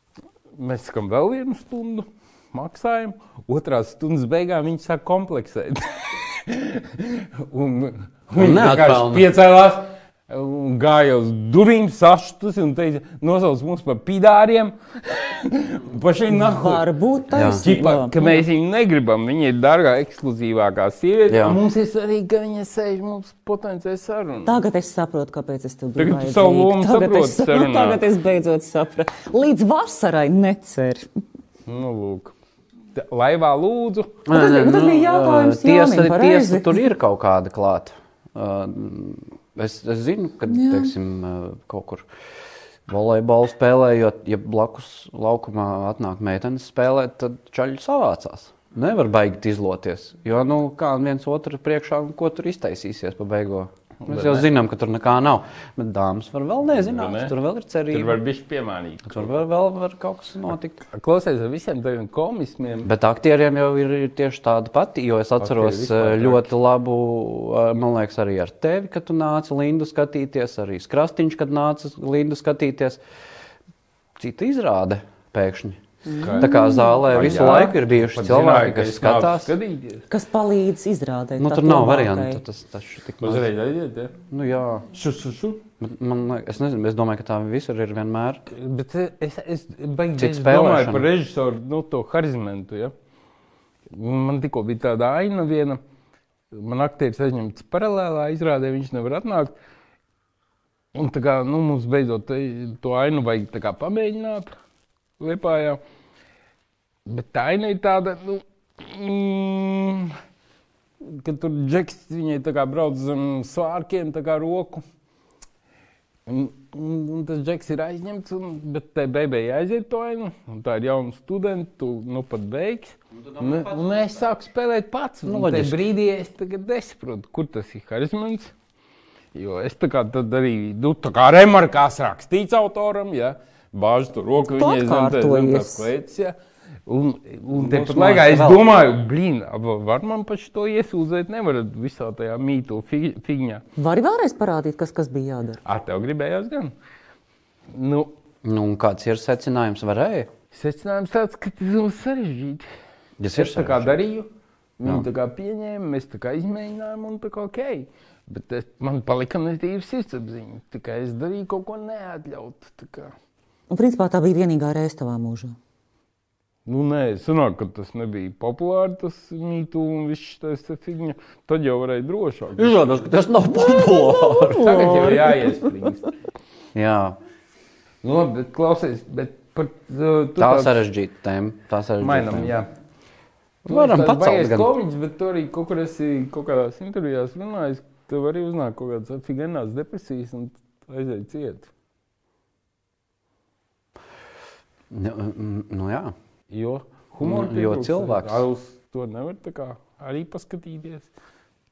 mēs sakām vēl vienu stundu, maksājam. Otrā stundas beigās viņa sāk kompleksēt. un, un viņa neatpelna. vienkārši piecēlās. un Gāja uz durvīm, sašutusi un teica, nosauc mums par pīdāriem. Pašai nahu. Varbūt tā Ķipa, ka mēs viņu negribam. Viņa ir dārgā, ekskluzīvākā sieviete. Jā. Mums ir svarīgi, ka viņa sēž mums potenciāli sarunā. Tagad es saprotu, kāpēc es tev biju Tagad tu savu vajadzīga. lomu Tagad es, saproti sarunā. tagad es beidzot sapratu. Līdz vasarai neceru. Nu, lūk. Tā- Laivā lūdzu. Nu, tas bija- nu, tas bija jautājums Jānim, tiesa, pareizi. tiesa tur ir kaut kāda klāta. Uh, es, es zinu, ka teiksim, uh, kaut kur volejbolu spēlējot, ja blakus laukumā atnāk meitenes spēlēt, tad čaļi savācās. Nevar baigt izloties. Jo, nu, kā viens otru priekšā, un ko tur iztaisīsies pa beigām. Mēs jau zinām, ka tur nekā nav. Bet dāmas var vēl nezināt, Vai ne? tur vēl ir Tur cerība. var būt piemērīgi. Tur var, vēl var kaut kas notikt. Klausies ar visiem taviem komismiem. Bet aktieriem jau ir tieši tāda pati. Jo es atceros vispār eh, traki. ļoti labu, eh, man liekas, arī ar tevi, kad tu nāci Lindu skatīties, arī Skrastiņš, kad nāca Lindu skatīties. Cita izrāde pēkšņi. Skaidrs. Tā kā zālē Vai visu jā? laiku ir bijuši Pat cilvēki, zināju, ka kas es nāku skatās. Skatīties. Kas palīdz izrādēt. Nu, tā tur nav labākai. variantu. Tas, tas ir tik maz. Uzreiz aiziet. Ja? Nu, jā. Šu, šu, šu. Bet Man, liekas- es nezinu, es domāju, ka tā visur ir vienmēr. Bet eh, es, es baigi Cits es domāju spēlēšana. par režisoru nu, to harizmantu. Ja? Man tikko bija tāda aina viena. Man aktieris aizņemts paralēlā, izrādē viņš nevar atnākt. Un tā kā nu, mums beidzot eh, to ainu vajag tā kā pamēģināt Liepājā. Bet tā aina ir tāda, nu, mm, ka tur džeks viņai tā kā brauc zem svārkiem, tā kā roku. Un, un, un tas džeks ir aizņemts, un, bet tai beigās aiziet to ainu. un Tā ir jauna studenta, tu nu pat beigs. Un, un es sāku spēlēt pats. Nu, Nu, tajā loģiski. brīdī es tagad nesaprotu, kur tas ir harizmants. Jo es tā kā tad arī, nu, tā kā remarkās rakstīts autoram, ja bāžu to roku viņai zem tā- zem tā Atkārtojies. klēts, ja. Un, un Mums tāpat maz laikā es vēl. domāju, blīn, va- var man paši to iesūdzēt, nevarat visā tajā mītu fi- fiņā. Vari vēlreiz parādīt, kas, kas bija jādara. Ar tev gribējās gan. Nu, Nu, un kāds ir secinājums? Varēja. secinājums tāds, ka tas ir sarežģīti. Tas ir Es tā kā sarežģīti. darīju, viņi tā kā pieņēma, mēs tā kā izmēģinājām un tā kā ok. Bet es, man palika netīra sirdsapziņa. Tā kā es darīju kaut ko neatļautu. tā kā. Un principā tā bija vienīgā reize tavā mūžā. Nu, nē, sanāk, ka tas nebija populāri, tas mītū un viss tas figņa. Tad jau varēja drošāk. Izrādās, ka tas nav populārs. Tagad jau ir jāiespringst. Jā, Nu, labi, bet klausies, bet par uh, tu tā tāds- sarežģīta tēma. Tā sarežģīta Mainam, tēma. jā. Varam pacelt. pacelt. gan. Komiķis, bet tu arī kaut kur esi kaut kādās intervijās runājis, tev arī uznāk kaut kādas figanās depresijas un aiziet ciet. Nu, mm, nu jā. Jo humors Nu, jo cilvēks. Ar uz to nevar tā kā arī paskatīties.